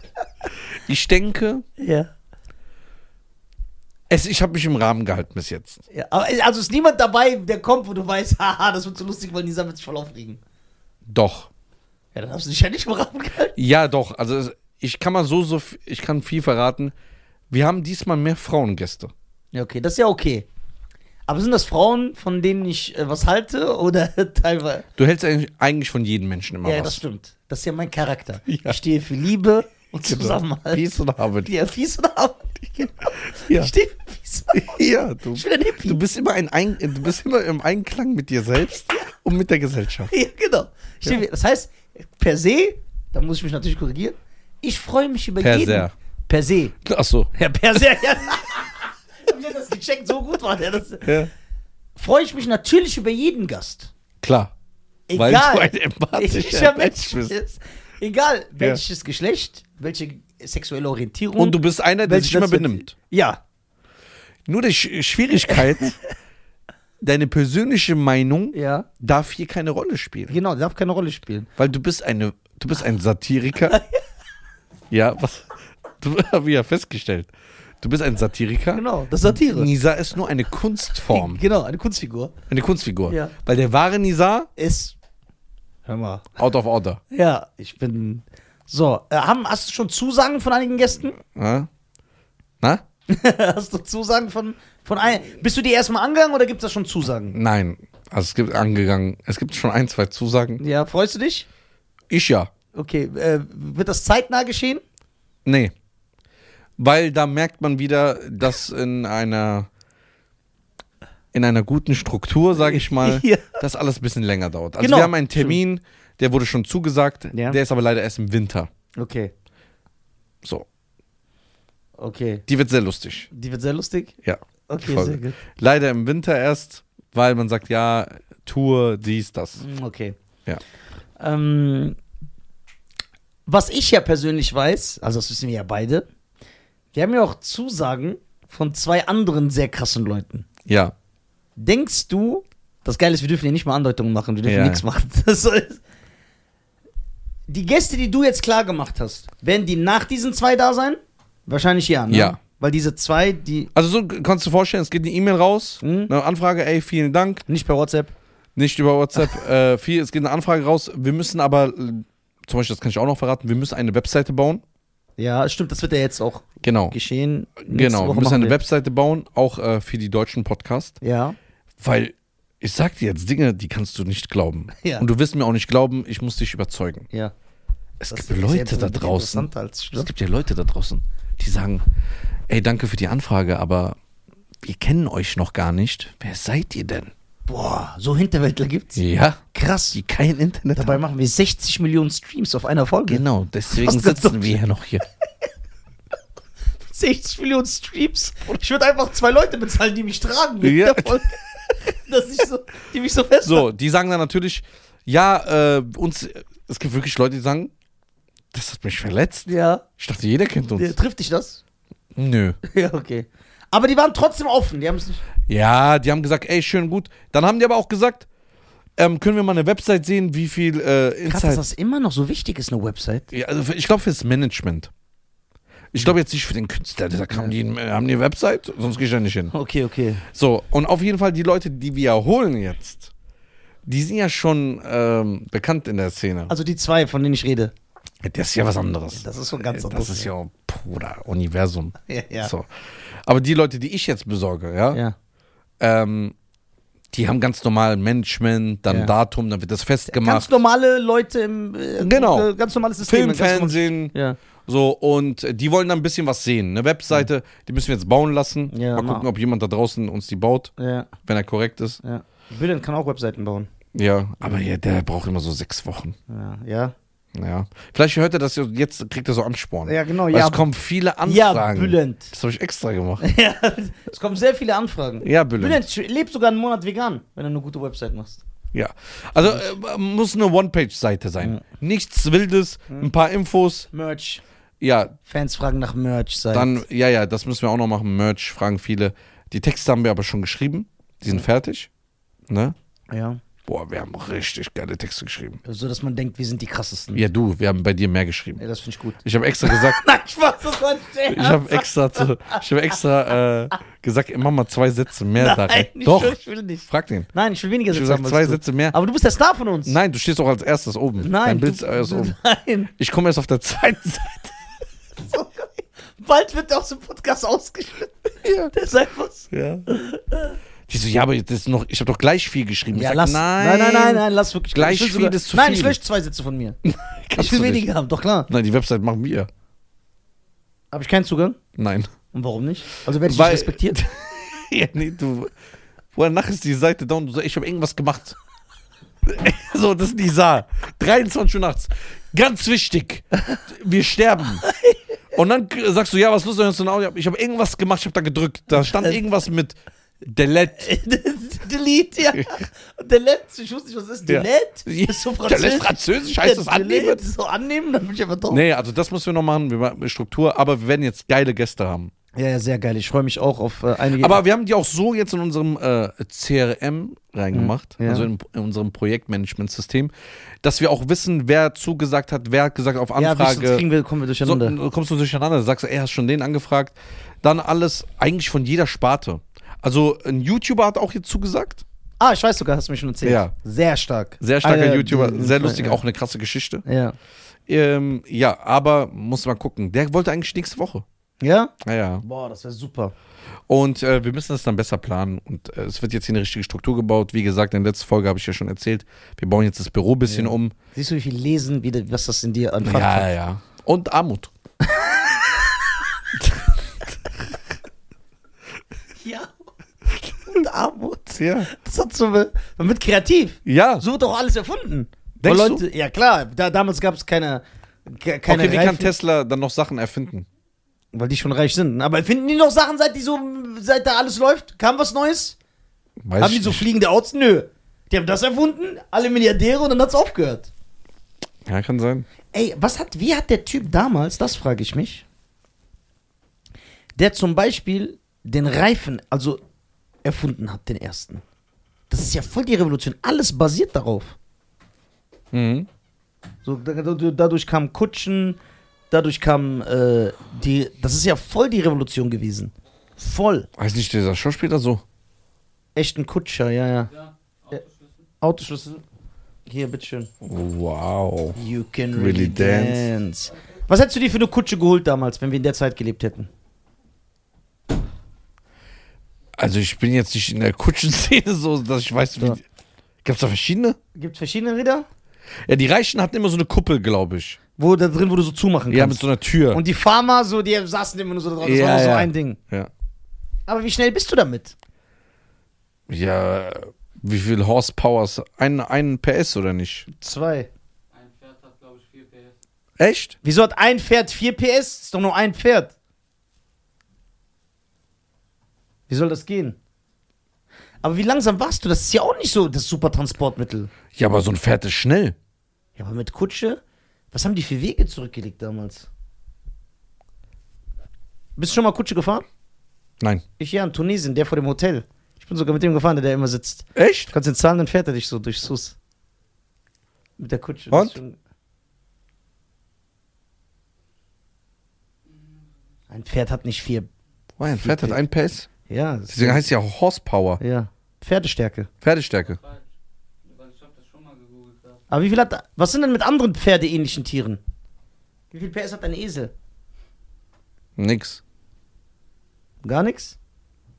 Ich denke, ja. es, ich habe mich im Rahmen gehalten bis jetzt. ja. Aber also ist niemand dabei, der kommt, wo du weißt, haha, das wird so lustig, weil Nisa wird sich voll aufregen. Doch. Ja, dann hast du dich ja nicht im Rahmen gehalten. Ja, doch. Also es- ich kann mal so, so, f- ich kann viel verraten. Wir haben diesmal mehr Frauengäste. Ja, okay, das ist ja okay. Aber sind das Frauen, von denen ich äh, was halte oder teilweise? Du hältst eigentlich, eigentlich von jedem Menschen immer Ja, das was. stimmt. Das ist ja mein Charakter. Ja. Ich stehe für Liebe und Genau. Zusammenhalt. Peace und Harmony. Ja, Fies und Arbeit. Genau. Ja. Ich stehe für Fies und Arbeit. Ja, du, Ich bin ein Hippie. du bist immer ein, ein du bist immer im Einklang mit dir selbst und mit der Gesellschaft. Ja, genau. Ich stehe- Das heißt, per se, da muss ich mich natürlich korrigieren, ich freue mich über Per jeden. se. Per se. Ach so. Ja, per se, ja. Wie hat das gecheckt? So gut war der. Das, Ja. freue ich mich natürlich über jeden Gast. Klar. Egal. Weil du ein empathischer Welcher Mensch bist. ist. Egal, welches Geschlecht, welche sexuelle Orientierung. Und du bist einer, der welche sich immer Nationalität. benimmt. Ja. Nur die Sch Schwierigkeit, deine persönliche Meinung Ja. darf hier keine Rolle spielen. Genau, darf keine Rolle spielen. Weil du bist eine, du bist ein Satiriker. ja, was? Du haben wir ja festgestellt. Du bist ein Satiriker. Genau, das ist Satire. Nisa ist nur eine Kunstform, Genau, eine Kunstfigur. eine Kunstfigur. Ja. Weil der wahre Nisa, Ist. Hör mal. out of order. Ja, ich bin. So, äh, haben, hast du schon Zusagen von einigen Gästen? Ja? Na? hast du Zusagen von, von ein, Bist du die erstmal angegangen oder gibt es da schon Zusagen? Nein. Also es gibt angegangen, es gibt schon ein, zwei Zusagen. Ja, freust du dich? Ich ja. Okay, äh, wird das zeitnah geschehen? Nee. Weil da merkt man wieder, dass in einer in einer guten Struktur, sage ich mal, Ja. dass alles ein bisschen länger dauert. Also Genau. wir haben einen Termin, der wurde schon zugesagt, Ja. der ist aber leider erst im Winter. Okay, So, okay. die wird sehr lustig. Die wird sehr lustig. Ja. Okay, die Folge. sehr gut. Leider im Winter erst, weil man sagt, ja, Tour, dies, das. Mm, Okay. Ja. Ähm, was ich ja persönlich weiß, also das wissen wir ja beide, wir haben ja auch Zusagen von zwei anderen sehr krassen Leuten. Ja. Denkst du, das Geile ist, wir dürfen hier nicht mal Andeutungen machen, wir dürfen Ja. nichts machen. Das ist, die Gäste, die du jetzt klar gemacht hast, werden die nach diesen zwei da sein? Wahrscheinlich ja, ne? Ja. Weil diese zwei, die. Also so kannst du dir vorstellen, es geht eine E-Mail raus, Mhm. eine Anfrage, ey, vielen Dank, Nicht per WhatsApp. Nicht über WhatsApp. äh, viel, es geht eine Anfrage raus. Wir müssen aber, äh, zum Beispiel, das kann ich auch noch verraten, wir müssen eine Webseite bauen. Ja, stimmt, das wird ja jetzt auch Genau. geschehen. Nächste Genau. Woche Wir müssen machen eine Webseite bauen, auch äh, für die deutschen Podcasts. Ja, Weil ich sag dir jetzt Dinge, die kannst du nicht glauben. Ja. Und du wirst mir auch nicht glauben, ich muss dich überzeugen. ja. Es Das gibt ist Leute jetzt da ein bisschen draußen. interessanter Als ne? Es gibt ja Leute da draußen, die sagen, ey, danke für die Anfrage, aber wir kennen euch noch gar nicht. Wer seid ihr denn? Boah, so Hinterwäldler gibt's. Ja, Krass. die kein Internet Dabei haben. machen wir 60 Millionen Streams auf einer Folge. Genau, deswegen Was das sitzen wir ja noch hier. 60 Millionen Streams. Ich würde einfach zwei Leute bezahlen, die mich tragen. mit Ja. der Folge. Dass ich so, die mich so fest. So, die sagen dann natürlich, ja, äh, uns, es gibt wirklich Leute, die sagen, das hat mich verletzt. Ja. Ich dachte, jeder kennt uns. Ja, Trifft dich das? Nö. Ja, okay. Aber die waren trotzdem offen. Die haben es nicht. Ja, die haben gesagt, ey, schön gut. Dann haben die aber auch gesagt, ähm, können wir mal eine Website sehen, wie viel äh, Krass, dass Insight. das immer noch so wichtig ist, eine Website. Ja, also für- ich glaube fürs Management. Ich glaube jetzt nicht für den Künstler, der sagt, haben die, haben die eine Website? Sonst gehe ich da nicht hin. Okay, okay. So, und auf jeden Fall die Leute, die wir holen jetzt, die sind ja schon ähm, bekannt in der Szene. Also die zwei, von denen ich rede. Das ist ja was anderes. Das ist so ganz Das ist ja, Bruder, Universum. Ja, ja. So. Aber die Leute, die ich jetzt besorge, ja, ja. Ähm, die haben ganz normal Management, dann Ja. Datum, dann wird das festgemacht. Ganz normale Leute im äh, Genau. äh, ganz normales System. Film, ganz normal- Fernsehen, Ja. so und äh, die wollen dann ein bisschen was sehen. Eine Webseite, die müssen wir jetzt bauen lassen. Ja, mal gucken, mal. ob jemand da draußen uns die baut, Ja, wenn er korrekt ist. ja. Bülent kann auch Webseiten bauen. Ja, aber ja, der braucht immer so sechs Wochen. Ja, ja. Ja, vielleicht hört er das ja- jetzt, kriegt er so Ansporn. Ja, genau, Weil ja. Es kommen viele Ja, Anfragen. Bülent. Das habe ich extra gemacht. Ja, es kommen sehr viele Anfragen. Ja, Bülent. Bülent, lebt sogar einen Monat vegan, wenn du eine gute Website machst. Ja. Also äh, muss eine One-Page-Seite sein. Nichts Wildes, ein paar Infos. Merch. Ja, Fans fragen nach Merch. Seit. Dann, ja, ja, das müssen wir auch noch machen. Merch, fragen viele. Die Texte haben wir aber schon geschrieben. Die sind fertig. Ne? Ja. Boah, wir haben richtig geile Texte geschrieben. So, dass man denkt, wir sind die krassesten. Ja, du, wir haben bei dir mehr geschrieben. Ey, das finde ich gut. Ich habe extra gesagt, Nein, Spaß, das war ein Scherz. ich habe extra, zu, ich hab extra äh, gesagt, mach mal zwei Sätze mehr da rein. Nein, ich, Doch, Will, ich will nicht. frag den. Nein, ich will weniger Ich hab Sätze gesagt, haben als zwei du. Sätze mehr. Aber du bist der Star von uns. Nein, du stehst auch als erstes oben. Dein Nein, Bild ist um. du, erst oben. nein. Ich komme erst auf der zweiten Seite. Bald wird er aus dem Podcast ausgeschnitten. Ja. Der ist einfach so. Ja. Die so, ja, aber das ist noch, ich habe doch gleich viel geschrieben. Ich Ja, sag, lass. nein, Nein, nein, nein, nein, lass wirklich. Gleich Ich will viel ist zu Nein, viel. ich möchte zwei Sätze von mir. Kannst ich will du nicht. weniger haben, doch klar. Nein, die Website machen wir. Habe ich keinen Zugang? Nein. Und warum nicht? Also werde ich Weil- nicht respektiert? Ja, nee, du. Wonach ist die Seite down? Du sagst, ich habe irgendwas gemacht. so, das ist Nisa. 23 Uhr nachts. Ganz wichtig. Wir sterben. Und dann k- sagst du, ja, was ist los? Dann hörst du ein Audio. Ich habe irgendwas gemacht, ich habe da gedrückt. Da stand Äh. irgendwas mit Delete. Delete, ja. Delete, ich wusste nicht, was das ist. Ja. Delete? Ist so Delete französisch. Französisch heißt das annehmen? Delete, So annehmen, dann bin ich einfach drauf. Nee, also das müssen wir noch machen. Wir machen Struktur, aber wir werden jetzt geile Gäste haben. Ja, ja, sehr geil. Ich freue mich auch auf äh, einige. Aber wir haben die auch so jetzt in unserem äh, CRM reingemacht, Mhm, ja. also in, in unserem Projektmanagementsystem, dass wir auch wissen, wer zugesagt hat, wer hat gesagt auf ja, sonst Anfrage. kriegen wir, kommen wir so, durcheinander. dann kommst du durcheinander, sagst, ey, hast schon den angefragt. Dann alles eigentlich von jeder Sparte. Also ein YouTuber hat auch hier zugesagt. ah, ich weiß sogar, hast du mir schon erzählt. Ja. Sehr stark. Sehr starker Ah, ja, YouTuber, die- die- sehr lustig, ja. auch eine krasse Geschichte. Ja. Ähm, ja, aber muss mal gucken. Der wollte eigentlich nächste Woche. Ah, Ja? Naja. Boah, das wäre super. Und äh, wir müssen das dann besser planen. Und äh, es wird jetzt hier eine richtige Struktur gebaut. Wie gesagt, in der letzten Folge habe ich ja schon erzählt, wir bauen jetzt das Büro ein bisschen um. Siehst du, wie viel Lesen, wie, de- was das in dir anfängt? Ja, ja. Und Armut. ja. Und Armut. Ja. Das hat so. Man wird kreativ. Ja. So wird auch alles erfunden. Denkst Weil Leute, Ja, klar. Da, damals gab es keine. ke- keine okay, wie Reifen, kann Tesla dann noch Sachen erfinden? weil die schon reich sind. Aber finden die noch Sachen, seit die so, seit da alles läuft? Kam was Neues? Weiß haben ich die so nicht. fliegende Autos? Nö. Die haben das erfunden, alle Milliardäre und dann hat's aufgehört. Ja, kann sein. Ey, was hat, wie hat der Typ damals, das frage ich mich, der zum Beispiel den Reifen, also erfunden hat, den ersten. Das ist ja voll die Revolution. Alles basiert darauf. Mhm. So, da- da- dadurch kamen Kutschen, dadurch kam äh, die. Das ist ja voll die Revolution gewesen. Voll. Weiß nicht, dieser Schauspieler so. Echten Kutscher, ja, ja. Äh, Autoschlüssel. Hier, bitteschön. Wow. You can really, Really dance. Was hättest du dir für eine Kutsche geholt damals, wenn wir in der Zeit gelebt hätten? Also ich bin jetzt nicht in der Kutschenszene so, dass ich weiß, wie. Ja. Gab's da verschiedene? Gibt verschiedene Räder, Ja, die Reichen hatten immer so eine Kuppel, glaube ich. wo da drin, wo du so zumachen Ja, mit kannst. so einer Tür. Und die Farmer, so, die saßen immer nur so da drauf. Das Ja, war nur so ja. ein Ding. ja. Aber wie schnell bist du damit? ja, wie viel Horsepowers? Ein, ein PS oder nicht? Zwei. Ein Pferd hat, glaube ich, 4 PS. Echt? Wieso hat ein Pferd 4 PS? Ist doch nur ein Pferd. Wie soll das gehen? Aber wie langsam warst du? Das ist ja auch nicht so das Supertransportmittel. Ja, aber so ein Pferd ist schnell. Ja, aber mit Kutsche, was haben die für Wege zurückgelegt damals? Bist du schon mal Kutsche gefahren? Nein. Ich ja, in Tunesien, der vor dem Hotel. Ich bin sogar mit dem gefahren, der da immer sitzt. Echt? Du kannst den zahlen, dann fährt er dich so durch Sus. Mit der Kutsche. Das Und? ist schon- Ein Pferd hat nicht vier. Oh, ja, ein Pferd hat ein PS. Ja, das Deswegen heißt es ja auch Horsepower. ja. Pferdestärke. Pferdestärke. Falsch. Weil ich habe das schon mal gegoogelt gehabt. Aber wie viel hat. Was sind denn mit anderen pferdeähnlichen Tieren? Wie viel PS hat ein Esel? Nix. Gar nichts?